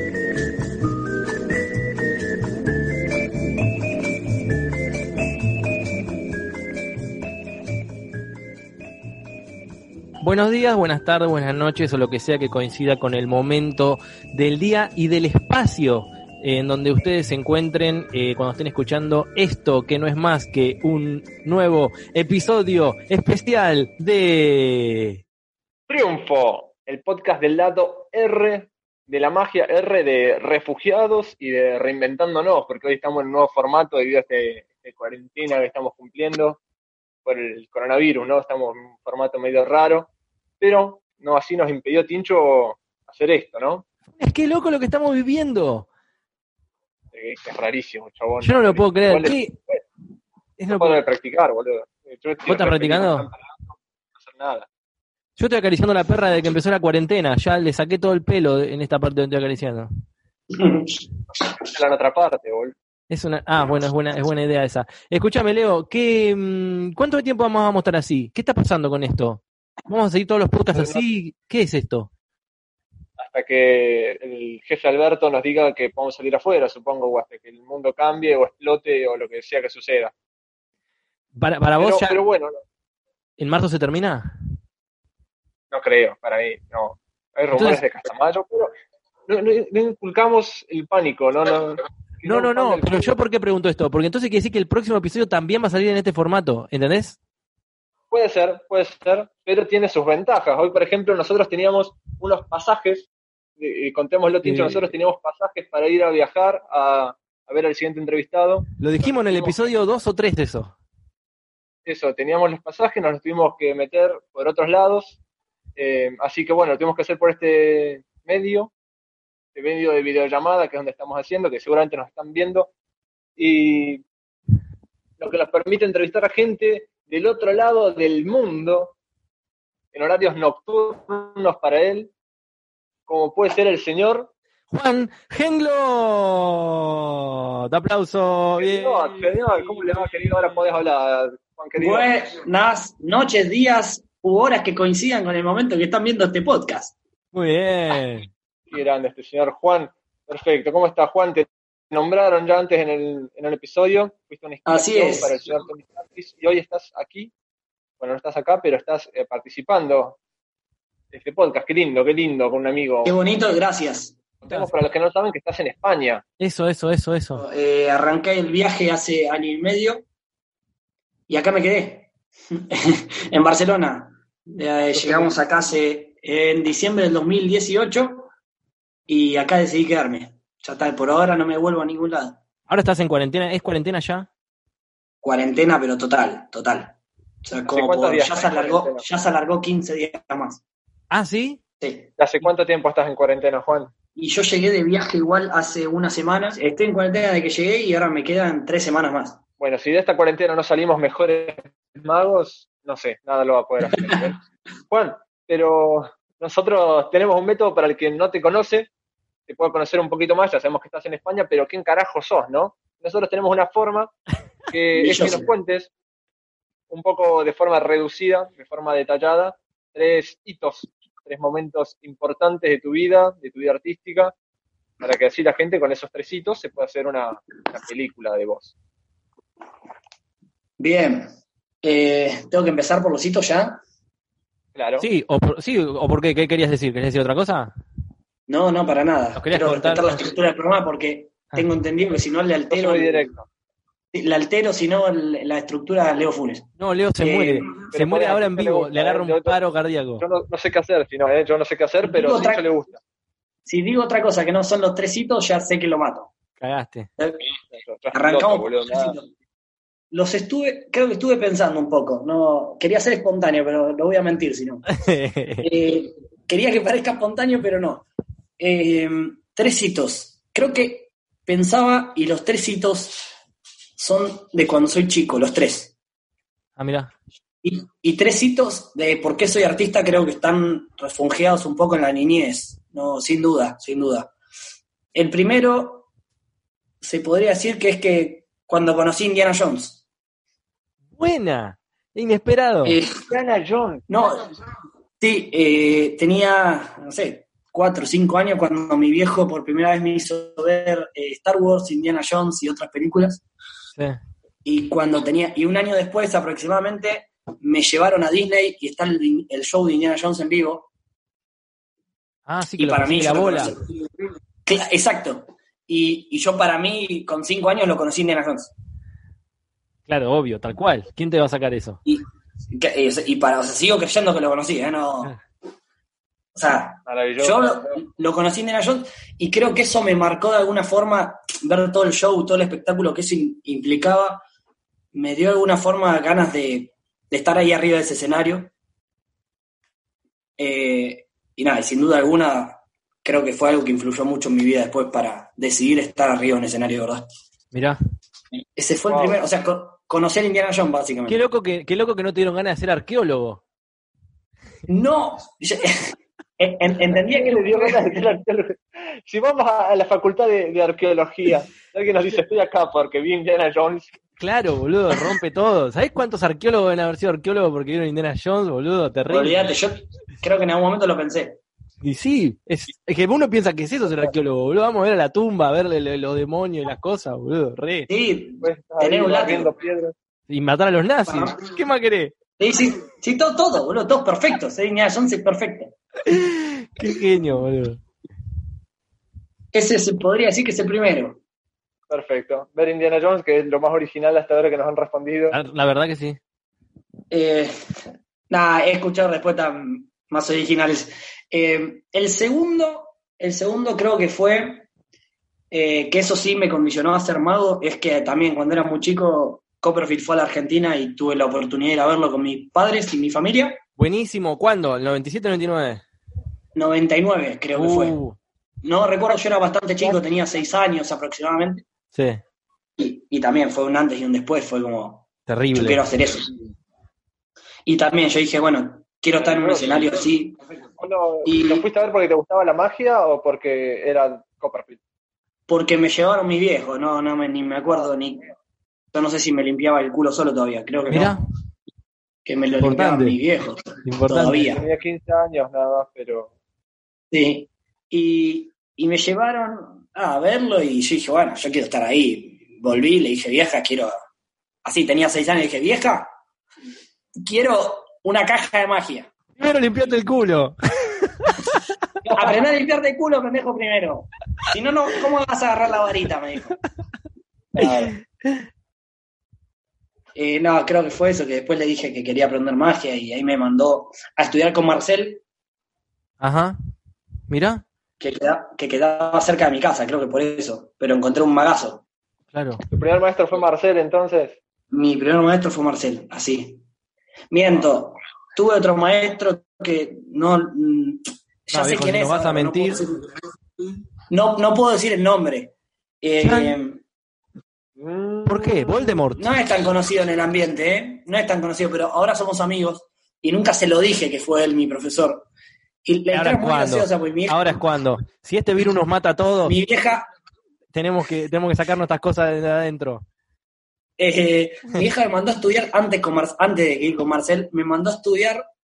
Buenos días, buenas tardes, buenas noches o lo que sea que coincida con el momento del día y del espacio en donde ustedes se encuentren eh, cuando estén escuchando esto, que no es más que un nuevo episodio especial de Triunfo, el podcast del lado R de la magia, R de refugiados y de reinventándonos, porque hoy estamos en un nuevo formato debido a este, este cuarentena que estamos cumpliendo por el coronavirus, ¿no? Estamos en un formato medio raro, pero no así nos impidió Tincho hacer esto, ¿no? Es que loco lo que estamos viviendo. Eh, Es rarísimo, chabón. Yo no lo puedo creer. ¿Qué? Es No puedo practicar, boludo. Yo estoy estás practicando? No hacer nada. Yo estoy acariciando la perra desde que empezó la cuarentena. Ya le saqué todo el pelo en esta parte donde estoy acariciando. En otra parte, boludo. Es una, ah, bueno, es buena, es buena idea esa. Escúchame, Leo, ¿qué, mm, ¿cuánto tiempo vamos a estar así? ¿Qué está pasando con esto? ¿Vamos a seguir todos los podcasts así? ¿Qué es esto? Hasta que el jefe Alberto nos diga que podemos salir afuera, supongo, o hasta que el mundo cambie o explote o lo que sea que suceda. Para, para Pero, vos ya, pero bueno, no, ¿en marzo se termina? no creo, para mí, no. Hay rumores Entonces- de Castamayo, pero no, no- no inculcamos el pánico, no, no. No, no, no, pero yo por qué pregunto esto? Porque entonces quiere decir que el próximo episodio también va a salir en este formato, ¿entendés? Puede ser, puede ser, pero tiene sus ventajas. Hoy, por ejemplo, nosotros teníamos unos pasajes, eh, contémoslo, Tincho, Sí. nosotros teníamos pasajes para ir a viajar a, a ver al siguiente entrevistado. Lo dijimos en el episodio 2 o 3 de eso. Eso, teníamos los pasajes, nos los tuvimos que meter por otros lados. eh, así que bueno, lo tuvimos que hacer por este medio, este medio de videollamada, que es donde estamos haciendo, que seguramente nos están viendo. Y lo que nos permite entrevistar a gente del otro lado del mundo, en horarios nocturnos para él, como puede ser el señor. Juan Genglo. De aplauso. Bien. Señor, señor, ¿cómo le va, querido? Ahora podés hablar, Juan querido. Buenas noches, días u horas que coincidan con el momento que están viendo este podcast. Muy bien. Qué grande este señor Juan. Perfecto. ¿Cómo está Juan? Te nombraron ya antes en el, en el episodio. Fuiste una Así es. para el señor Tony Santis y hoy estás aquí. Bueno, no estás acá, pero estás eh, participando de este podcast. Qué lindo, qué lindo, con un amigo. Qué bonito, gracias. Contemos para los que no saben que estás en España. Eso, eso, eso, eso. Eh, arranqué el viaje hace año y medio y acá me quedé, en Barcelona. Eh, llegamos acá hace, en diciembre del 2018 y acá decidí quedarme. Ya está, por ahora no me vuelvo a ningún lado. Ahora estás en cuarentena. ¿Es cuarentena ya? Cuarentena, pero total, total. O sea, como cuántos por- días ya, se alargó, ya se alargó 15 días más. Ah, sí. Sí. ¿Hace cuánto tiempo estás en cuarentena, Juan? Y yo llegué de viaje igual hace unas semanas. Estoy en cuarentena de que llegué y ahora me quedan tres semanas más. Bueno, si de esta cuarentena no salimos mejores magos, no sé, nada lo va a poder hacer. Juan, pero nosotros tenemos un método para el que no te conoce, te puede conocer un poquito más, ya sabemos que estás en España, pero ¿quién carajo sos, no? Nosotros tenemos una forma que es que nos cuentes un poco de forma reducida, de forma detallada, tres hitos, tres momentos importantes de tu vida, de tu vida artística, para que así la gente con esos tres hitos se pueda hacer una, una película de vos. Bien. Eh, Tengo que empezar por los hitos ya. Claro. Sí, o por, sí, o por qué, ¿qué querías decir? ¿Querías decir otra cosa? No, no, para nada. Quiero contar- respetar la estructura del programa porque Ah. tengo entendido que si no le Yo altero, soy directo. le altero, si no la estructura Leo Funes. No, Leo se Eh, muere. Se muere ahora en ¿qué le vivo. gusta, Le agarra eh? un Yo- paro cardíaco. Yo no, no sé qué hacer, si no, ¿eh? yo no sé qué hacer, pero Digo, sí otra- le gusta. Si digo otra cosa que no son los tres hitos, ya sé que lo mato. Cagaste. Yo Arrancamos loco, por boludo, los estuve, creo que estuve pensando un poco. No, quería ser espontáneo, pero lo voy a mentir si no. Eh, quería que parezca espontáneo, pero no. Eh, tres hitos. Creo que pensaba y los tres hitos son de cuando soy chico, los tres. Ah, mira. Y, y tres hitos de por qué soy artista creo que están refugiados un poco en la niñez. No, sin duda, sin duda. El primero se podría decir que es que cuando conocí a Indiana Jones. Buena, inesperado. Eh, Indiana Jones. no, sí, eh, tenía, no sé, cuatro o cinco años cuando mi viejo por primera vez me hizo ver eh, Star Wars, Indiana Jones y otras películas. Sí. Y cuando tenía, y un año después aproximadamente, me llevaron a Disney y está el, el show de Indiana Jones en vivo. Ah, sí, que Y lo para mí, la bola. conocí. Exacto. Y, y yo para mí, con cinco años, lo conocí Indiana Jones. Claro, obvio, tal cual. ¿Quién te va a sacar eso? Y- y para, o sea, sigo creyendo que lo conocí, ¿eh? No, Ah. O sea, yo lo, lo conocí en Indiana Jones y creo que eso me marcó de alguna forma, ver todo el show, todo el espectáculo que eso in- implicaba, me dio de alguna forma ganas de, de estar ahí arriba de ese escenario. Eh, y nada, y sin duda alguna, creo que fue algo que influyó mucho en mi vida después para decidir estar arriba en el escenario, ¿verdad? Mirá. Ese fue Wow. el primero, o sea, co- conocer a Indiana Jones, básicamente. Qué loco que, qué loco que no te dieron ganas de ser arqueólogo. No, entendía que le dio ganas de ser arqueólogo? Si vamos a, a la facultad de, de arqueología, alguien nos dice, estoy acá porque vi Indiana Jones. Claro, boludo, rompe todo. ¿Sabés cuántos arqueólogos deben haber sido arqueólogos porque vieron Indiana Jones, boludo? Terrible. Olvídate, yo creo que en algún momento lo pensé. Y sí, es, es que uno piensa que es eso ser arqueólogo, boludo. Vamos a ver a la tumba, a verle lo- los demonios y las cosas, boludo. Re. Sí, Pues, ahí un látigo. Y matar a los nazis. ¿Qué más querés? sí, sí, sí, todo, todo, boludo, todo perfecto. Ser Indiana Jones es perfecto. Qué genio, boludo. Ese se podría decir que es el primero. Perfecto. Ver Indiana Jones, que es lo más original hasta ahora que nos han respondido. La, la verdad que sí. Eh, nada, he escuchado respuestas más originales. Eh, el segundo, el segundo creo que fue, eh, que eso sí me condicionó a ser mago, es que también cuando era muy chico, Copperfield fue a la Argentina y tuve la oportunidad de ir a verlo con mis padres y mi familia. Buenísimo. ¿Cuándo? ¿El 97 o 99? 99 creo que fue. Uh, No recuerdo, yo era bastante chico, tenía seis años aproximadamente. sí, Y, y también fue un antes y un después, fue como, yo terrible. quiero hacer eso. Y también yo dije, bueno, quiero estar en un escenario así. ¿Uno, Y- ¿Lo fuiste a ver porque te gustaba la magia o porque era Copperfield? Porque me llevaron mis viejos, no, no me, ni me acuerdo ni. Yo no sé si me limpiaba el culo solo todavía, creo que Mirá, no. Que me lo Importante. limpiaban mis viejos. importante. Todavía. Tenía 15 años nada más, pero Sí. Y, y me llevaron a verlo y yo dije, bueno, yo quiero estar ahí. Volví, le dije, vieja, quiero. Así, tenía seis años, y dije, vieja, quiero una caja de magia. Primero limpiate el culo. Aprender a limpiarte el culo, pendejo, primero. Si no, no, ¿cómo vas a agarrar la varita? Me dijo. Eh, no, creo que fue eso, que después le dije que quería aprender magia y ahí me mandó a estudiar con Marcel, Ajá. Mirá, que, queda- que quedaba cerca de mi casa, creo que por eso, pero encontré un magazo. claro. tu primer maestro fue Marcel, entonces. Mi primer maestro fue Marcel, así. Miento, tuve otro maestro que no... mm, Ya No, sé viejo, quién si es. nos vas a no mentir. No, no puedo decir el nombre. Eh, ¿Por qué? Voldemort. No es tan conocido en el ambiente, ¿eh? No es tan conocido, pero ahora somos amigos y nunca se lo dije que fue él mi profesor. Y la Ahora es cuando. graciosa, mi vieja, Ahora es cuando. Si este virus nos mata a todos, mi vieja, tenemos que, tenemos que sacar nuestras cosas de adentro. eh, mi vieja me mandó a estudiar antes, con Mar- antes de ir con Marcel, me mandó a estudiar